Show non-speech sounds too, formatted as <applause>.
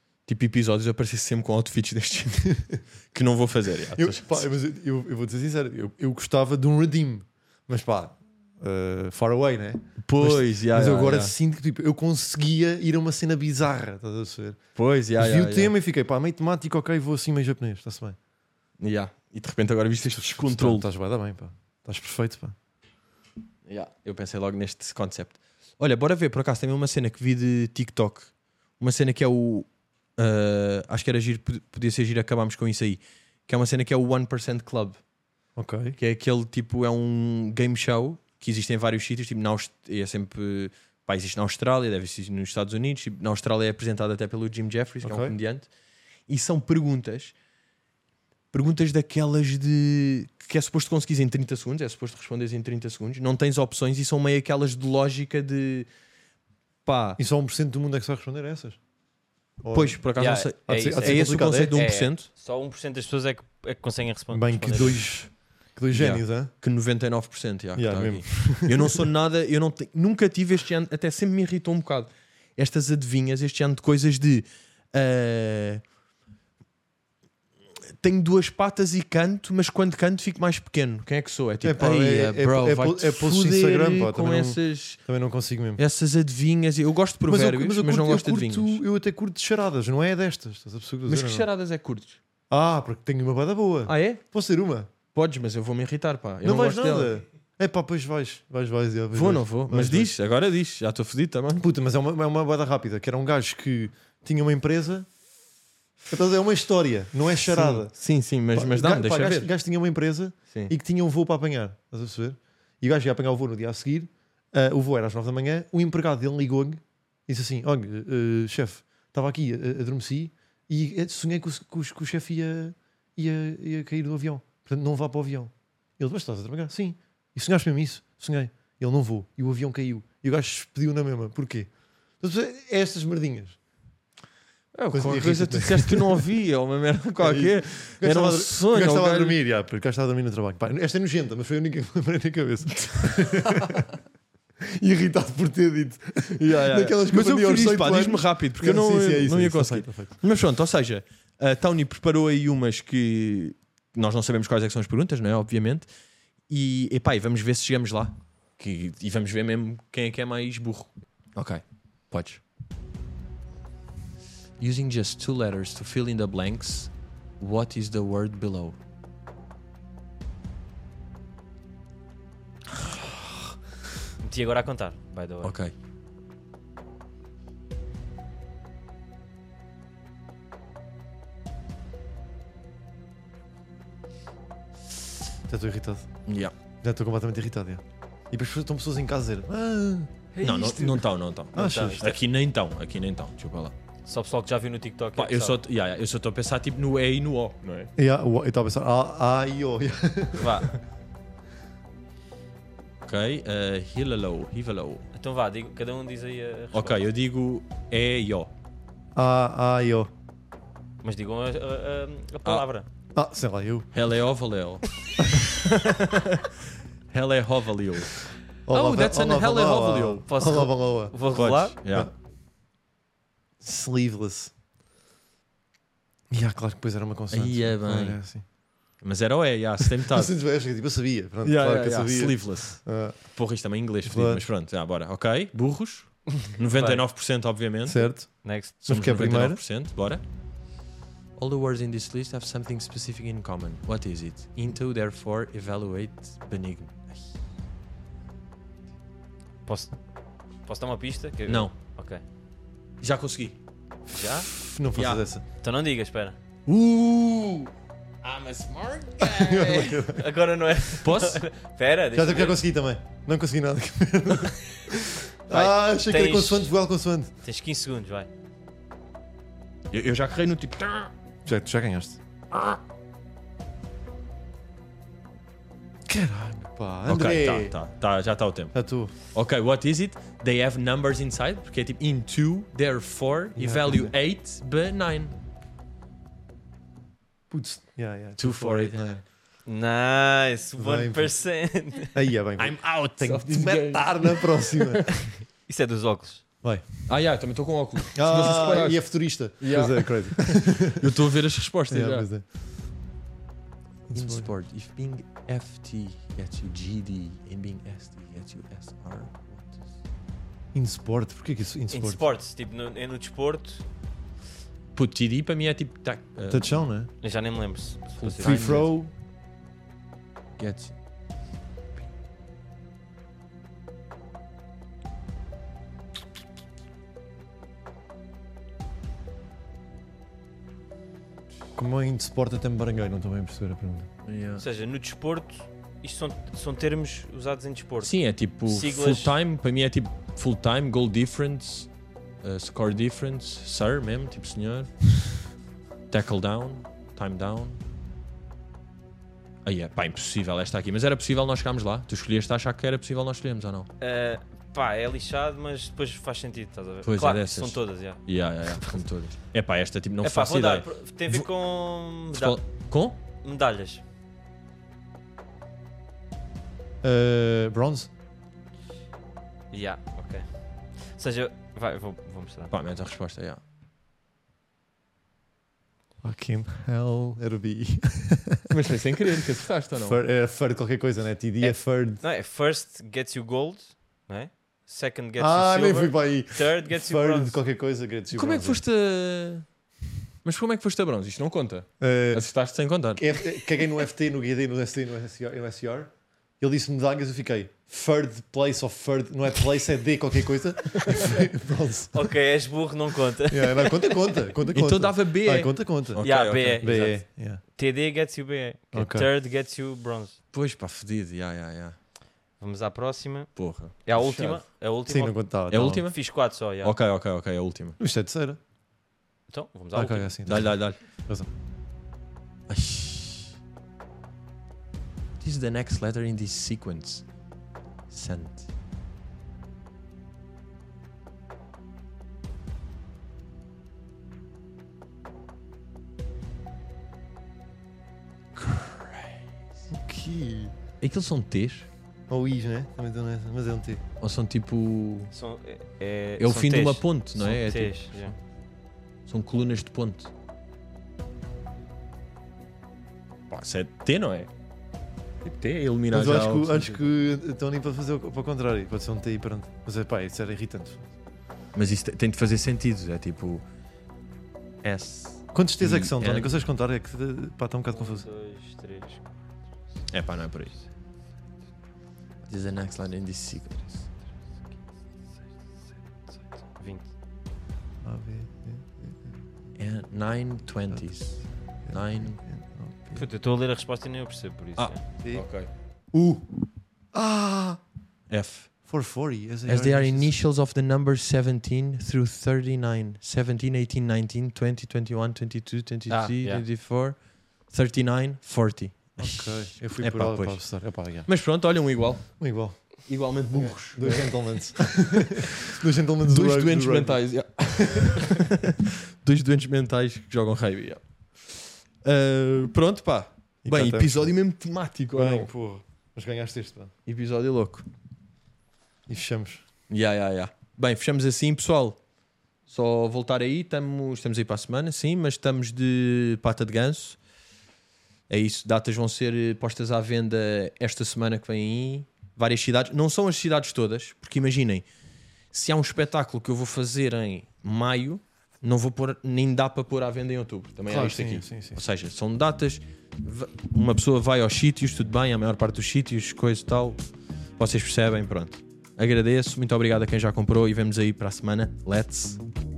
tipo, episódios eu aparecer sempre com outfits deste género. <laughs> que não vou fazer. yeah. <laughs> Eu, pá, mas eu, eu- eu vou dizer sincero, eu, eu gostava de um redeem, mas pá, uh, far away, né? Pois, yeah, mas eu yeah, agora yeah. sinto que tipo, eu conseguia ir a uma cena bizarra, estás a perceber? Pois, yeah, Vi yeah, o yeah. tema e fiquei, pá, meio temático, ok, vou assim meio japonês, está-se bem. Yeah. E de repente agora viste este descontrole. Estás bem, dá bem, pá. Estás perfeito, pá. Yeah, Eu pensei logo neste concept. Olha, bora ver, por acaso também uma cena que vi de TikTok. Uma cena que é o. ah, acho que era giro, pod- podia ser giro, acabámos com isso aí. Que é uma cena que é o 1% Club. Ok. que é aquele tipo, é um game show que existe em vários sítios, tipo, na Aust- é sempre, pá, existe na Austrália, deve existir nos Estados Unidos, tipo, na Austrália é apresentado até pelo Jim Jeffries, que é Ok. um comediante, e são perguntas, perguntas daquelas de que é suposto conseguires em 30 segundos, é suposto responderes em 30 segundos, não tens opções e são meio aquelas de lógica de pá, E só 1% do mundo é que sabe responder a essas? Ou- pois por acaso Yeah, não sei. é É, isso, é esse o complicado, conceito de é? 1%, Só 1% das pessoas é que, é que conseguem respon- Bem, responder. que dois, que dois Yeah. génios, hã? que 99% já, que Yeah, tá aqui. eu não <laughs> sou nada eu não te- nunca tive este ano até sempre me irritou um bocado estas adivinhas este ano de coisas de eh, tenho duas patas e canto mas quando canto fico mais pequeno quem é que sou? é tipo, É, pá, "Ei, é- eh, é- bro, é- é vai-te post- é post foder Instagram, pá, com também não- essas, Também não consigo mesmo. essas adivinhas eu gosto de eu- provérbios É mas, eu não curto- eu gosto de curto- adivinhas Eu até curto de charadas, não é destas. Estás a perceber o que eu mas estou a que dizer, não? charadas é curto? Ah, porque tenho uma bada boa. ah é? Vou ser uma. podes mas eu vou me irritar pá eu não, não, vais gosto dela nada. É pá, pois vais. Vais, vais. já, vais, vou vais. não vou Vais, mas vais. diz agora diz já estou fodido também Puta, mas é uma, é uma bada rápida, que era um gajo que tinha uma empresa. Então, é uma história, não é charada. Sim, sim, mas, mas dá-me, Ga- deixa pá, gajo, ver. gajo tinha uma empresa Sim. e que tinha um voo para apanhar. Estás a perceber? E o gajo ia apanhar o voo no dia a seguir. ah, o voo era às 9 da manhã. O empregado dele ligou-lhe e disse assim: Olha, ah, chefe, estava aqui, ah, adormeci e eh, sonhei que o, que o- que o chefe ia, ia, ia cair do avião. Portanto, não vá para o avião. Ele, mas estás a trabalhar? Sim. E sonhaste mesmo isso? Sonhei. Ele, não vou. E o avião caiu. E o gajo pediu na mesma. Porquê? Estás a perceber? É estas merdinhas. É, Coisa qualquer de coisa irrita-te. tu disseste que não ouvia, ou uma <laughs> merda qualquer. O gajo Era um estava a- sonho. O gajo ou estava a gajo- dormir, já, porque o gajo estava a dormir no trabalho. Pá, esta é nojenta, mas foi a única que me lembrei <laughs> na cabeça. Irritado por ter dito. Ya, ya, ya. Naquelas que Mas eu aprendi prefiro aos isto, oito pá, anos. diz-me rápido, porque eu Sim, não, sim, é isso, não é ia isso, conseguir. está feito, está feito. Mas pronto, ou seja, a Tony preparou aí umas que nós não sabemos quais é que são as perguntas, não é? Obviamente. E, epá, e vamos ver se chegamos lá. Que, e vamos ver mesmo quem é que é mais burro. Ok, podes. Using just two letters to fill in the blanks, what is the word below? Meti agora a contar, by the way. Ok. Já estou irritado. Yeah. Já estou completamente irritado. já. E depois estão pessoas em casa a dizer. "Ah, é Não, não isto." não estão, não estão. Achas? Aqui nem estão, aqui nem estão. Desculpa lá. Só o pessoal que já viu no TikTok. Pá, é que eu, só, sabe. yeah, yeah, eu só estou a pensar tipo no E e no O, não é? Ya, uau, Eu estava a pensar. Ah, ah, e oh. ya. <laughs> Vá, Ok, uh, hilalo, hilalo. então vá, digo, cada um diz aí a resposta. Ok, eu digo E e O. Ah, ah, e oh. Mas digam a, a- a- a palavra. Ah, sei lá, eu. Heleovaleo. Heleovaleo. Olá, Oh, that's an olá, olá, hella olá. hovelio. Posso- Olá, olá, olá. Vou Podes, rolar. yeah. Sleeveless. E ah, claro que depois era uma constante. Aí é bem. Claro, é assim. Mas era o E, yeah, se tem Ah, metade. <laughs> sim, eu achei que, tipo, eu sabia. Pronto, Yeah, claro yeah, que eu yeah. sabia. Sleeveless. Ah, Porra, isto também em inglês, fodido, Claro. mas pronto, já, bora. Ok, burros. 99%, obviamente. certo. Next. Somos Porque é a primeira. 99%, bora. All the words in this list have something specific in common. What is it? Into, therefore, evaluate, benign. Posso, posso dar uma pista? Que- Não, Ok. já consegui. Já? Pff, Não faças Yeah. essa. Então não digas, espera. <laughs> Uh! I'm a smart guy. Agora não é. <laughs> <laughs> Posso? Espera, <laughs> Já, deixa. já ver. consegui também. Não consegui <laughs> nada. ah, achei que era tens- consoante, vogal consoante. Tens 15 segundos, vai. Eu, eu já carrei no tipo. Já, já ganhaste. Ah. Caralho, pá. André. Ok, tá, tá, tá, já está o tempo. A tua. Ok, what is it? They have numbers inside, porque é tipo into, therefore, evaluate, benign. Putz. Yeah, yeah. 2, 4, 8, 9. Nice, Vai, 1%. Aí é bem. bem. I'm out. Tenho Oh, De matar na <laughs> próxima. <laughs> Isso é dos óculos. Vai. Ah, yeah, também estou com óculos. Ah, e é futurista. Yeah. Pois é, <laughs> crazy. Eu estou a ver as respostas. Yeah, já. pois é. In sport, if being FT gets you GD and being ST gets you SR, what is In sport, porquê que isso? In Em sport. sports, tipo, no, é no desporto. Puto, TD para mim é tipo. Tac, uh, Touchdown, né? Eu já nem me lembro. se- se fosse Free Time throw. gets you. Como é in sport até me baranguei, não estou bem a perceber a pergunta. Ou seja, no desporto, isto são, são termos usados em desporto. Sim, é tipo Siglas. full time, para mim é tipo full time, goal difference, uh, score difference, sir mesmo, tipo <laughs> senhor, tackle down, time down. Aí é pá, impossível esta aqui, mas era possível nós chegarmos lá. Tu escolheste a achar que era possível nós escolhermos ou não? Ah, pá, é lixado, mas depois faz sentido, estás a ver? Pois, é claro, que dessas. são todas, já. Yeah, yeah, yeah, como todas. É pá, esta tipo não É pá, faço vou dar. ideia. Tem a ver Vou- com meda- Futebol- Com? medalhas. Uh, bronze? Já, ok. Ou seja, vai, vou, vou mostrar. Pá, mete a resposta, yeah. Fucking hell, era <laughs> B. Mas foi sem querer, que acertaste ou Fur, era third qualquer coisa, né? TD é, É. third. Não é? First gets you gold, não é? Second gets Ah, you nem silver. fui para aí. Third gets you Third bronze. qualquer coisa, gets you Como é que bronze. foste a... Mas como é que foste a bronze? Isto não conta. Uh, Acertaste sem contar. F- caguei no FT, no GD, no ST, no SR. No SR. Ele disse medalhas, eu fiquei third place ou third, não é place, é D qualquer coisa. bronze. Ok, és burro, não conta. Yeah, não, conta, conta, conta, é conta. Então dava B. Ah, conta, conta. <laughs> Ok, yeah, ok. BE. B, exato. yeah. TD gets you BE. que é Ok. Third gets you bronze. Pois pá, fedido, ya, ya, ya. Vamos à próxima. Porra. É a última. É a Sim, última. não contava. tá. É a última? Fiz quatro só, já. Ok, ok, ok, é a última. Isto é a terceira. Então, vamos à Ah, ok, última. assim. Dá-lhe, dá-lhe, dá-lhe. Razão. Ai. What is the next letter in this sequence? Sant. então. Que. Aqueles são T's? Ou is, né? Também estou nessa, mas é um T. Ou são tipo. São- é, é- É o são fim de uma Ts. ponte, não São é? É tipo- Ts, já. São colunas de ponte. Pá, isso é T, não é? Tipo T, é eliminar Mas eu já acho que, o- acho que estão nem para fazer o- para o contrário. Pode ser um T e pronto. Mas é pá, isso era irritante. Mas isso te- tem de fazer sentido. É tipo. S. Quantos T's é que são, E- Tony? é. Consegues contar? É que pá, está um bocado confuso. Um, dois, três. É pá, não é por isso. Diz a next line in this sequence. 20. A, B, É 920s. 9. Puta, eu estou a ler a resposta e nem eu percebo por isso. Ah. já. D, E, Ok. U. Ah! F. 440. As, As they are initials of the numbers 17 through 39. 17, 18, 19, 20, 21, 22, 23, Ah, yeah. 24, 39, 40. Ok, eu fui É por pá, ela pois. para apostar. É pá, yeah. Mas pronto, olha um igual. Igual. Igualmente burros. <laughs> Dois gentlemen. <laughs> Dois gentlemen do Dois rugby- do doentes rugby. <laughs> mentais. yeah. Dois doentes mentais que jogam rugby. yeah. Ah, pronto, pá. E cá Bem, estamos, episódio mesmo temático, ou Bem, não? porra. Mas ganhaste este, pá. Episódio louco. E fechamos. Ya, ya, ya. Bem, fechamos assim, pessoal. Só voltar aí, estamos, estamos aí para a semana, sim, mas estamos de pata de ganso. É isso, datas vão ser eh, postas à venda esta semana que vem aí. Várias cidades, não são as cidades todas, porque imaginem, se há um espetáculo que eu vou fazer em maio, não vou pôr, nem dá para pôr à venda em outubro. Também há Claro, isto sim, aqui. sim, sim. Ou seja, são datas, v- uma pessoa vai aos sítios, tudo bem, a maior parte dos sítios, coisa e tal. Vocês percebem, pronto. Agradeço, muito obrigado a quem já comprou e vemos aí para a semana. Let's